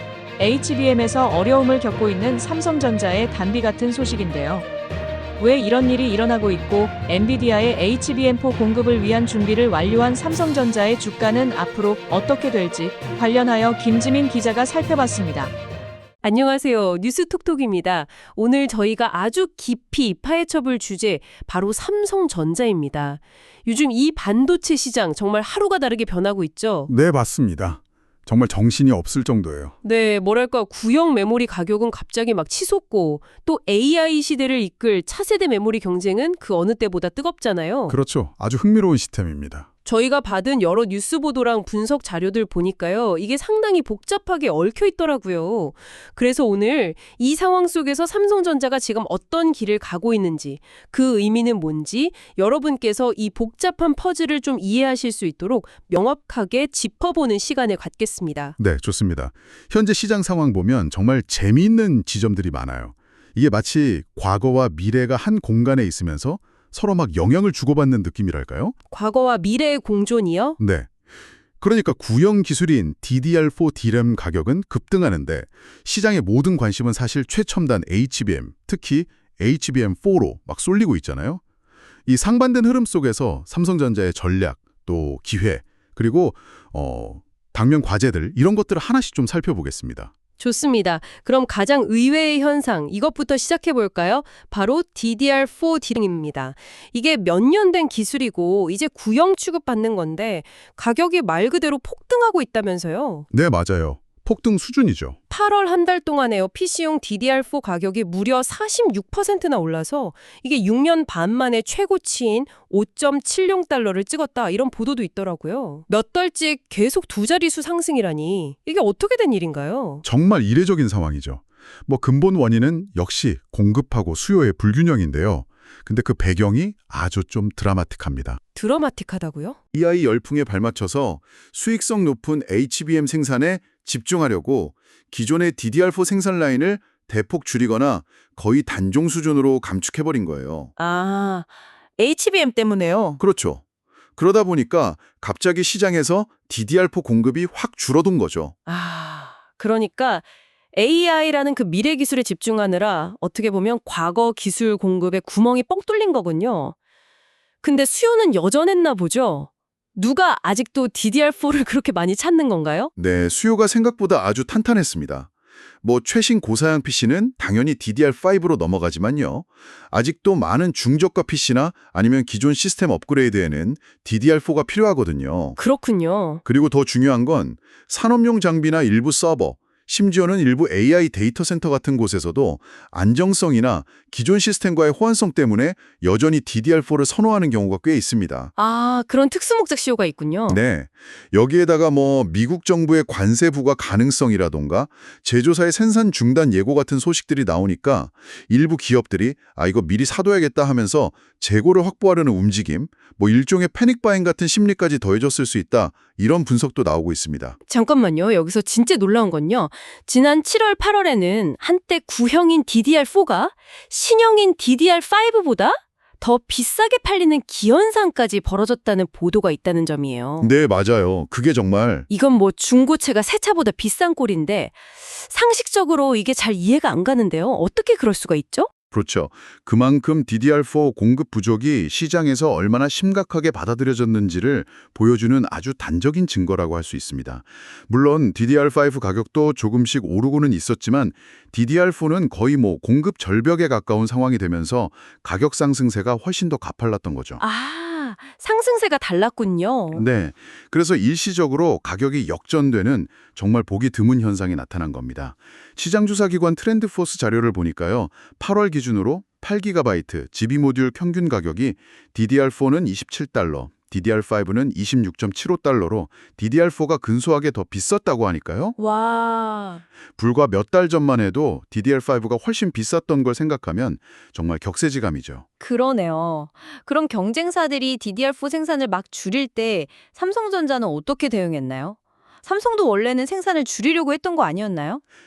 HBM에서 어려움을 겪고 있는 삼성전자의 단비 같은 소식인데요. 왜 이런 일이 일어나고 있고 엔비디아의 HBM4 공급을 위한 준비를 완료한 삼성전자의 주가는 앞으로 어떻게 될지 관련하여 김지민 기자가 살펴봤습니다. 안녕하세요. 뉴스톡톡입니다. 오늘 저희가 아주 깊이 파헤쳐볼 주제 바로 삼성전자입니다. 요즘 이 반도체 시장 정말 하루가 다르게 변하고 있죠. 네, 맞습니다. 정말 정신이 없을 정도예요. 네, 뭐랄까 구형 메모리 가격은 갑자기 막 치솟고 또 AI 시대를 이끌 차세대 메모리 경쟁은 그 어느 때보다 뜨겁잖아요. 그렇죠. 아주 흥미로운 시스템입니다. 저희가 받은 여러 뉴스 보도랑 분석 자료들 보니까요. 이게 상당히 복잡하게 얽혀 있더라고요. 그래서 오늘 이 상황 속에서 삼성전자가 지금 어떤 길을 가고 있는지, 그 의미는 뭔지 여러분께서 이 복잡한 퍼즐을 좀 이해하실 수 있도록 명확하게 짚어보는 시간을 갖겠습니다. 네, 좋습니다. 현재 시장 상황 보면 정말 재미있는 지점들이 많아요. 이게 마치 과거와 미래가 한 공간에 있으면서 서로 막 영향을 주고받는 느낌이랄까요? 과거와 미래의 공존이요? 네. 그러니까 구형 기술인 DDR4 DRAM 가격은 급등하는데 시장의 모든 관심은 사실 최첨단 HBM, 특히 HBM4로 막 쏠리고 있잖아요. 이 상반된 흐름 속에서 삼성전자의 전략, 또 기회, 그리고 어, 당면 과제들 이런 것들을 하나씩 좀 살펴보겠습니다. 좋습니다. 그럼 가장 의외의 현상, 이것부터 시작해 볼까요? 바로 DDR4 D입니다. 이게 몇 년 된 기술이고 이제 구형 취급받는 건데 가격이 말 그대로 폭등하고 있다면서요. 네, 맞아요. 폭등 수준이죠. 8월 한 달 동안에요. PC용 DDR4 가격이 무려 46%나 올라서 이게 6년 반 만에 최고치인 5.76달러를 찍었다. 이런 보도도 있더라고요. 몇 달째 계속 두 자릿수 상승이라니. 이게 어떻게 된 일인가요? 정말 이례적인 상황이죠. 뭐 근본 원인은 역시 공급하고 수요의 불균형인데요. 근데 그 배경이 아주 좀 드라마틱합니다. 드라마틱하다고요? AI 열풍에 발맞춰서 수익성 높은 HBM 생산에 집중하려고 기존의 DDR4 생산 라인을 대폭 줄이거나 거의 단종 수준으로 감축해버린 거예요. 아, HBM 때문에요. 그렇죠. 그러다 보니까 갑자기 시장에서 DDR4 공급이 확 줄어든 거죠. 아, 그러니까 AI라는 그 미래 기술에 집중하느라 어떻게 보면 과거 기술 공급에 구멍이 뻥 뚫린 거군요. 근데 수요는 여전했나 보죠? 누가 아직도 DDR4를 그렇게 많이 찾는 건가요? 네, 수요가 생각보다 아주 탄탄했습니다. 뭐 최신 고사양 PC는 당연히 DDR5로 넘어가지만요. 아직도 많은 중저가 PC나 아니면 기존 시스템 업그레이드에는 DDR4가 필요하거든요. 그렇군요. 그리고 더 중요한 건 산업용 장비나 일부 서버, 심지어는 일부 AI 데이터 센터 같은 곳에서도 안정성이나 기존 시스템과의 호환성 때문에 여전히 DDR4를 선호하는 경우가 꽤 있습니다. 아, 그런 특수 목적 시효가 있군요. 네. 여기에다가 뭐 미국 정부의 관세 부과 가능성이라던가 제조사의 생산 중단 예고 같은 소식들이 나오니까 일부 기업들이 아 이거 미리 사둬야겠다 하면서 재고를 확보하려는 움직임, 뭐 일종의 패닉 바잉 같은 심리까지 더해졌을 수 있다. 이런 분석도 나오고 있습니다. 잠깐만요. 여기서 진짜 놀라운 건요. 지난 7월, 8월에는 한때 구형인 DDR4가 신형인 DDR5보다 더 비싸게 팔리는 기현상까지 벌어졌다는 보도가 있다는 점이에요. 네, 맞아요. 그게 정말 이건 뭐 중고차가 새 차보다 비싼 꼴인데 상식적으로 이게 잘 이해가 안 가는데요. 어떻게 그럴 수가 있죠? 그렇죠. 그만큼 DDR4 공급 부족이 시장에서 얼마나 심각하게 받아들여졌는지를 보여주는 아주 단적인 증거라고 할 수 있습니다. 물론 DDR5 가격도 조금씩 오르고는 있었지만 DDR4는 거의 뭐 공급 절벽에 가까운 상황이 되면서 가격 상승세가 훨씬 더 가팔랐던 거죠. 아, 상승세가 달랐군요. 네. 그래서 일시적으로 가격이 역전되는 정말 보기 드문 현상이 나타난 겁니다. 시장조사기관 트렌드포스 자료를 보니까요. 8월 기준으로 8GB GB 모듈 평균 가격이 DDR4는 27달러, DDR5는 26.75달러로 DDR4가 근소하게 더 비쌌다고 하니까요. 와. 불과 몇 달 전만 해도 DDR5가 훨씬 비쌌던 걸 생각하면 정말 격세지감이죠. 그러네요. 그럼 경쟁사들이 DDR4 생산을 막 줄일 때 삼성전자는 어떻게 대응했나요? 삼성도 원래는 생산을 줄이려고 했던 거 아니었나요?